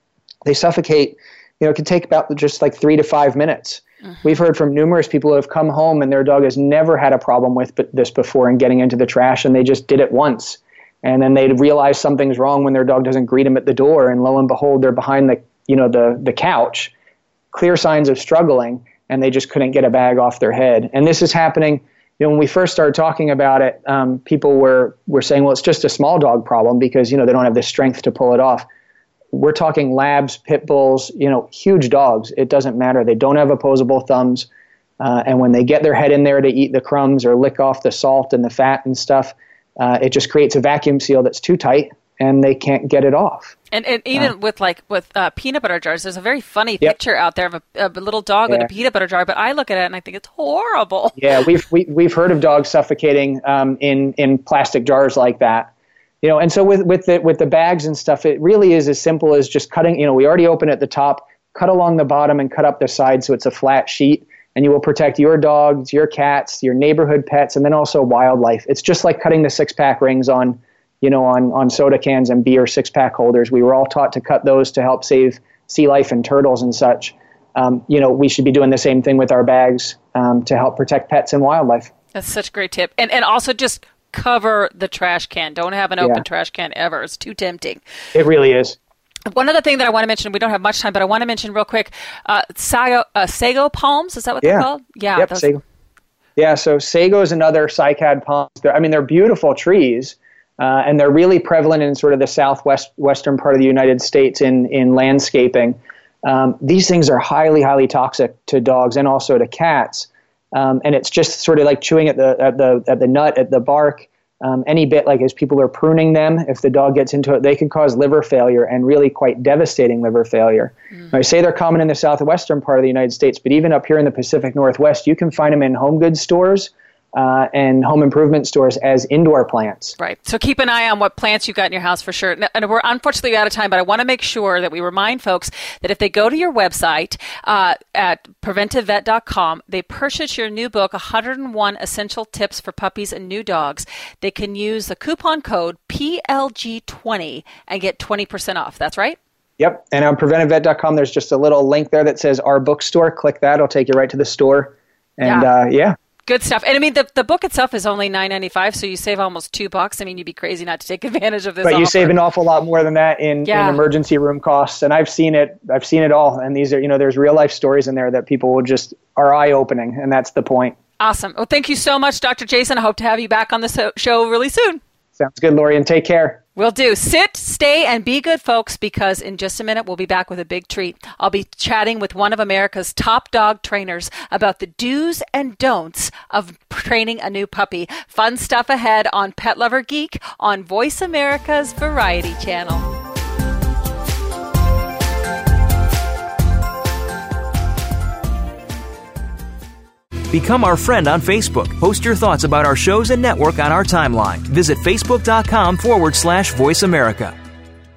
they suffocate. You know, it can take about just like three to five minutes. Mm-hmm. We've heard from numerous people who have come home and their dog has never had a problem with this before and getting into the trash, and they just did it once. And then they realize something's wrong when their dog doesn't greet them at the door, and lo and behold, they're behind the you know the the couch, clear signs of struggling, and they just couldn't get a bag off their head. And this is happening you know, when we first started talking about it, um, people were were saying, well, it's just a small dog problem because you know they don't have the strength to pull it off. We're talking labs, pit bulls, you know, huge dogs. It doesn't matter. They don't have opposable thumbs, uh, and when they get their head in there to eat the crumbs or lick off the salt and the fat and stuff, uh, it just creates a vacuum seal that's too tight, and they can't get it off. And, and even uh, with like with uh, peanut butter jars, there's a very funny yep. picture out there of a, a little dog yeah. with a peanut butter jar. But I look at it and I think it's horrible. Yeah, we've we, have we have heard of dogs suffocating um, in in plastic jars like that. You know, and so with with the with the bags and stuff, it really is as simple as just cutting. You know, we already open at the top, cut along the bottom, and cut up the side so it's a flat sheet. And you will protect your dogs, your cats, your neighborhood pets, and then also wildlife. It's just like cutting the six pack rings on you know, on, on soda cans and beer six pack holders. We were all taught to cut those to help save sea life and turtles and such. Um, you know, we should be doing the same thing with our bags um, to help protect pets and wildlife. That's such a great tip. And, and also just cover the trash can. Don't have an open yeah. trash can ever. It's too tempting. It really is. One other thing that I want to mention, we don't have much time, but I want to mention real quick, uh, sago, uh, sago palms. Is that what yeah. they're called? Yeah. Yep, those... sago. Yeah, so sago is another cycad palms. They're, I mean, they're beautiful trees. Uh, and they're really prevalent in sort of the southwest western part of the United States in in landscaping. Um, these things are highly highly toxic to dogs and also to cats. Um, and it's just sort of like chewing at the at the at the nut at the bark. Um, any bit like as people are pruning them, if the dog gets into it, they can cause liver failure and really quite devastating liver failure. Mm. I say they're common in the southwestern part of the United States, but even up here in the Pacific Northwest, you can find them in home goods stores uh, and home improvement stores as indoor plants. Right. So keep an eye on what plants you've got in your house for sure. And we're unfortunately out of time, but I want to make sure that we remind folks that if they go to your website uh, at preventivevet.com, they purchase your new book, 101 Essential Tips for Puppies and New Dogs. They can use the coupon code PLG20 and get 20% off. That's right? Yep. And on preventivevet.com, there's just a little link there that says our bookstore. Click that. It'll take you right to the store. And yeah, uh, yeah Good stuff. And I mean, the, the book itself is only nine ninety five, so you save almost two bucks. I mean, you'd be crazy not to take advantage of this. But offer. you save an awful lot more than that in, Yeah. in emergency room costs. And I've seen it. I've seen it all. And these are, you know, there's real life stories in there that people will just are eye opening, and that's the point. Awesome. Well, thank you so much, Dr. Jason. I hope to have you back on the show really soon. Sounds good, Lori, and take care. Will do. Sit, stay, and be good, folks, because in just a minute we'll be back with a big treat. I'll be chatting with one of America's top dog trainers about the do's and don'ts of training a new puppy. Fun stuff ahead on Pet Lover Geek on Voice America's Variety Channel. Become our friend on Facebook. Post your thoughts about our shows and network on our timeline. Visit facebook.com forward slash voice America.